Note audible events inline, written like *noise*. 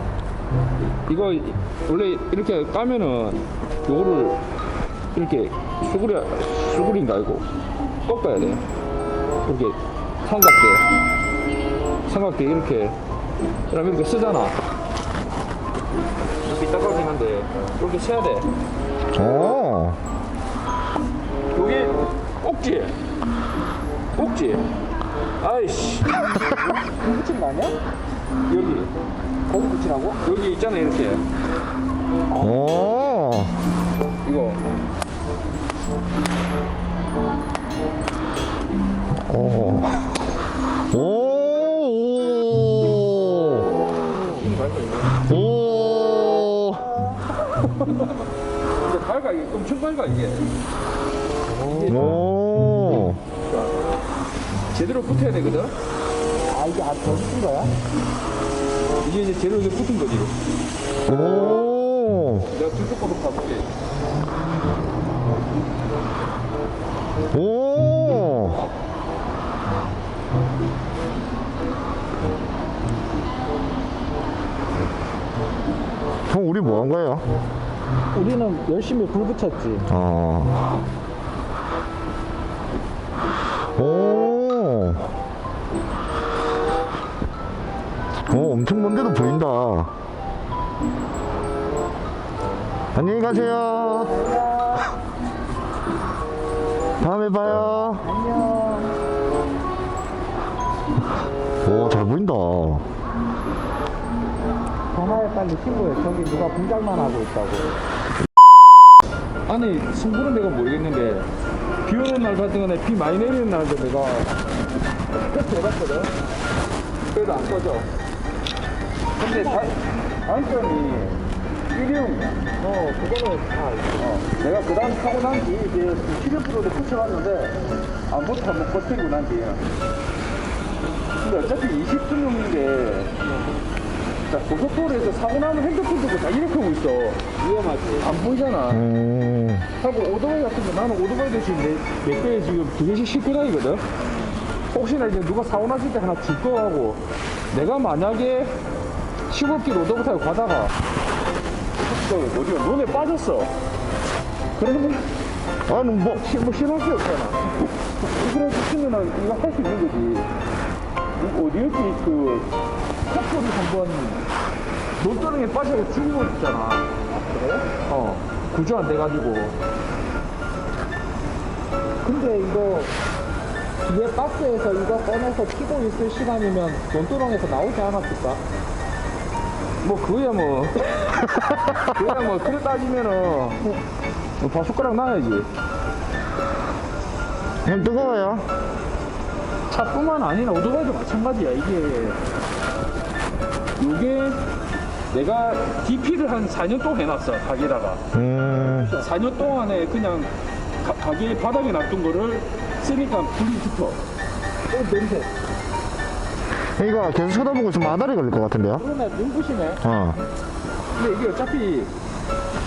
이거 원래 이렇게 까면은 요거를 이렇게 수그려 수그린가 이거 꺾어야 돼. 이렇게 삼각대 삼각대 이렇게 그러면 이렇게 쓰잖아. 이렇게 딱하긴 한데 이렇게 세야 돼. 오 여기 꼭지 꼭지 아이씨 *laughs* 불 붙인 거 아니야? 여기 거기 붙이라고? 여기 있잖아 이렇게 오. 이거 오. 오. 오. 오. 이제 밝아 이게 엄청 밝아 이게 오. 제대로 붙어야 되거든 아 이게 아 더 붙인 거야? 이게 이제 재료 이제 붙은 거지. 오, 내가 거도 가볼게. 오. 형, 우리 뭐 한 거예요? 우리는 열심히 불 붙였지. 어. 오. 엄청 먼데도 보인다. 안녕히 가세요. 다음에 봐요. 안녕. 오, 잘 보인다. 전화해 빨리 친구해. 저기 누가 분장만 하고 있다고. 아니 승부는 내가 모르겠는데 비 오는 날 같은 거는 비 많이 내리는 날도 내가 테스트 해봤거든. 그래도 안 꺼져. 근데 다, 단점이 일회용이야. 어, 그거는 다 어, 내가 그 다음 타고 난 뒤에 이제 시련 프로도 붙여봤는데 안 붙어 못 버티고 난 뒤에. 근데 어차피 20분용인데 자, 고속도로에서 사고 나면 핸드폰 들고 다 이렇게 하고 있어. 위험하지. 안 보이잖아. 음, 하고 오토바이 같은 거 나는 오토바이 대신 내, 내 거에 지금 두 개씩 싣고 다니거든 혹시나 이제 누가 사고 났을 때 하나 줄거 하고 내가 만약에 15km 오토바이 타고 가다가. 저 어디가 눈에 빠졌어. 그러면 아니, 뭐, 시- 뭐게 없잖아. 그래 붙으면은 이거 할 수 있는 거지. 이 어디였지 그 커플이 한번 논두렁에 빠져서 있잖아. 그래? 어 구조 안 돼가지고. 근데 이거 뒤에 박스에서 이거 꺼내서 키고 있을 시간이면 논두렁에서 나오지 않았을까? 뭐 그거야 뭐. *laughs* 그거야 뭐. 그래 따지면은 뭐 밥 숟가락 놔야지. 형 뜨거워요. 차뿐만 아니라 오토바이도 마찬가지야 이게. 요게 내가 DP를 한 4년 동안 해놨어 가게다가. 음, 4년 동안에 그냥 가, 가게 바닥에 놔둔 거를 쓰니까 불이 붙어 어, 냄새. 이거 계속 쳐다보고 있으면 아다리 걸릴 것 같은데요? 그러네, 눈부시네. 어. 근데 이게 어차피